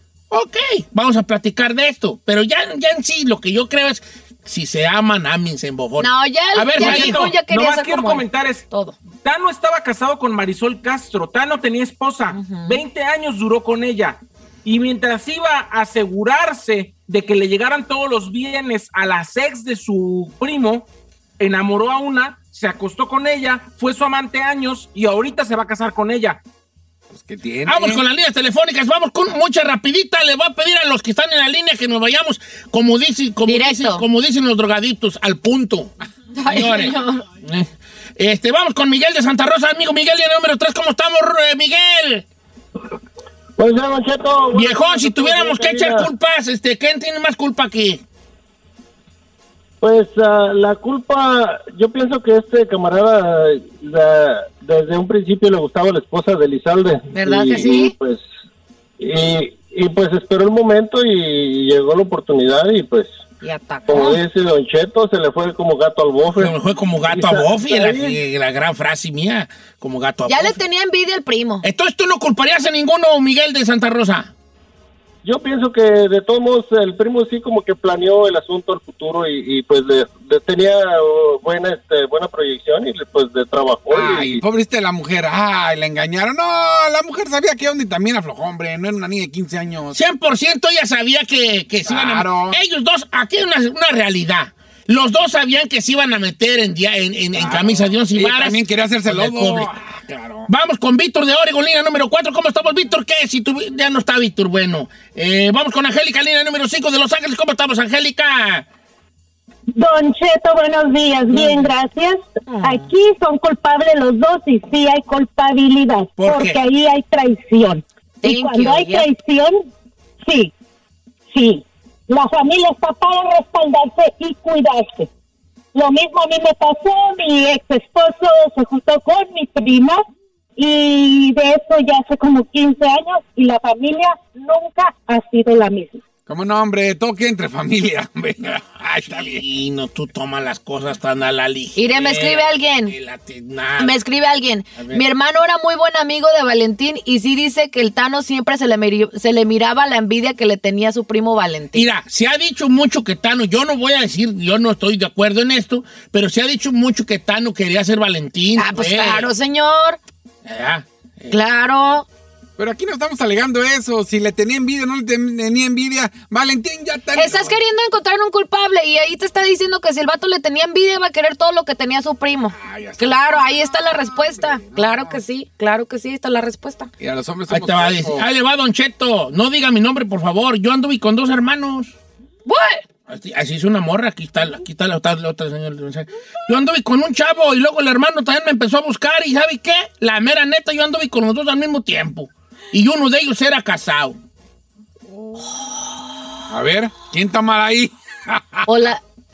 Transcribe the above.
ok, vamos a platicar de esto. Pero ya, ya en sí, lo que yo creo es, si se aman, ámense en bofón. No, ya, A ver, ya, Juanito, dijo, ya No quería más ser quiero como él. comentar es, Todo. Tano estaba casado con Marisol Castro. Tano tenía esposa. 20 años duró con ella. Y mientras iba a asegurarse de que le llegaran todos los bienes a la ex de su primo, enamoró a una, se acostó con ella, fue su amante años y ahorita se va a casar con ella. que tiene. Vamos con las líneas telefónicas, vamos con mucha rapidita. Le voy a pedir a los que están en la línea que nos vayamos, como dicen, como dicen, como dicen los drogadictos, al punto. Ay, Señores. señor. Eh, Este, vamos con Miguel de Santa Rosa, amigo Miguel, día número 3, ¿cómo estamos, eh, Miguel? Pues no, Cheto. Viejón, si tuviéramos que echar culpas, este, ¿quién tiene más culpa aquí? Pues ah, la culpa, yo pienso que este camarada la- desde un principio le gustaba la esposa de Elizalde. ¿Verdad Y- que sí? y, pues, y, y, pues esperó el momento y llegó la oportunidad y pues, Y atacó. como dice Don Cheto, se le fue como gato al bofe. Pues, Se le fue como Gato a Bofi, la, eh, la gran frase mía, como gato a Ya Bofi. le tenía envidia al primo. Entonces tú no culparías a ninguno, Miguel de Santa Rosa. Yo pienso que de todos modos el primo sí como que planeó el asunto al futuro y, y, pues le, le tenía oh, buena este, buena proyección y le, pues de trabajo. Ay, pobreste la mujer. Ay, la engañaron. No, la mujer sabía que Andy también aflojó, hombre. No era una niña de 15 años. 100% ella sabía que, que se iban a Claro. Ellos dos, aquí hay una, una realidad. Los dos sabían que se iban a meter en, dia- en, en- en camisa de once Y varas. también quería hacerse con el lobo. público. Vamos con Víctor de Oregon, línea número 4. ¿Cómo estamos, Víctor? ¿Qué? Si tú, ya no está Víctor, bueno. Eh, vamos con Angélica, línea número 5 de Los Ángeles. ¿Cómo estamos, Angélica? Don Cheto, buenos días. Bien, gracias. Aquí son culpables los dos y sí hay culpabilidad. ¿Por porque qué? ahí hay traición. Thank y cuando you, hay yeah. traición, sí, sí. La familia está para respaldarse y cuidarse. Lo mismo a mí me pasó. Mi ex esposo se juntó con mi prima y de eso ya hace como 15 años y la familia nunca ha sido la misma. Como no, hombre, toque entre familia. hombre. Ay, está bien. Y no, tú tomas las cosas tan a la ligera. Mire, me escribe alguien. nada. Me escribe alguien. A ver. Mi hermano era muy buen amigo de Valentín y sí dice que el Tano siempre se le, miri- se le miraba la envidia que le tenía a su primo Valentín. Mira, se ha dicho mucho que Tano, yo no voy a decir, yo no estoy de acuerdo en esto, pero se ha dicho mucho que Tano quería ser Valentín. Ah, pues güey. claro, señor. Ah, eh. Claro. Pero aquí no estamos alegando eso. Si le tenía envidia o no le ten- tenía envidia, Valentín ya está. Estás queriendo encontrar un culpable y ahí te está diciendo que si el vato le tenía envidia va a querer todo lo que tenía su primo. Claro, ahí está la respuesta. Claro que sí, claro que sí, ahí está la respuesta. Y a los hombres Ahí, somos te va, tercos. dice, ahí le va Don Cheto, no diga mi nombre, por favor, yo anduve con dos hermanos. Así, así es una morra, aquí está, la- aquí está la, otra- la otra señora. del mensaje. Yo anduve con un chavo y luego el hermano también me empezó a buscar y ¿sabe qué? La mera neta, yo anduve con los dos al mismo tiempo. Y uno de ellos era casado. A ver, ¿quién está mal ahí? Hola.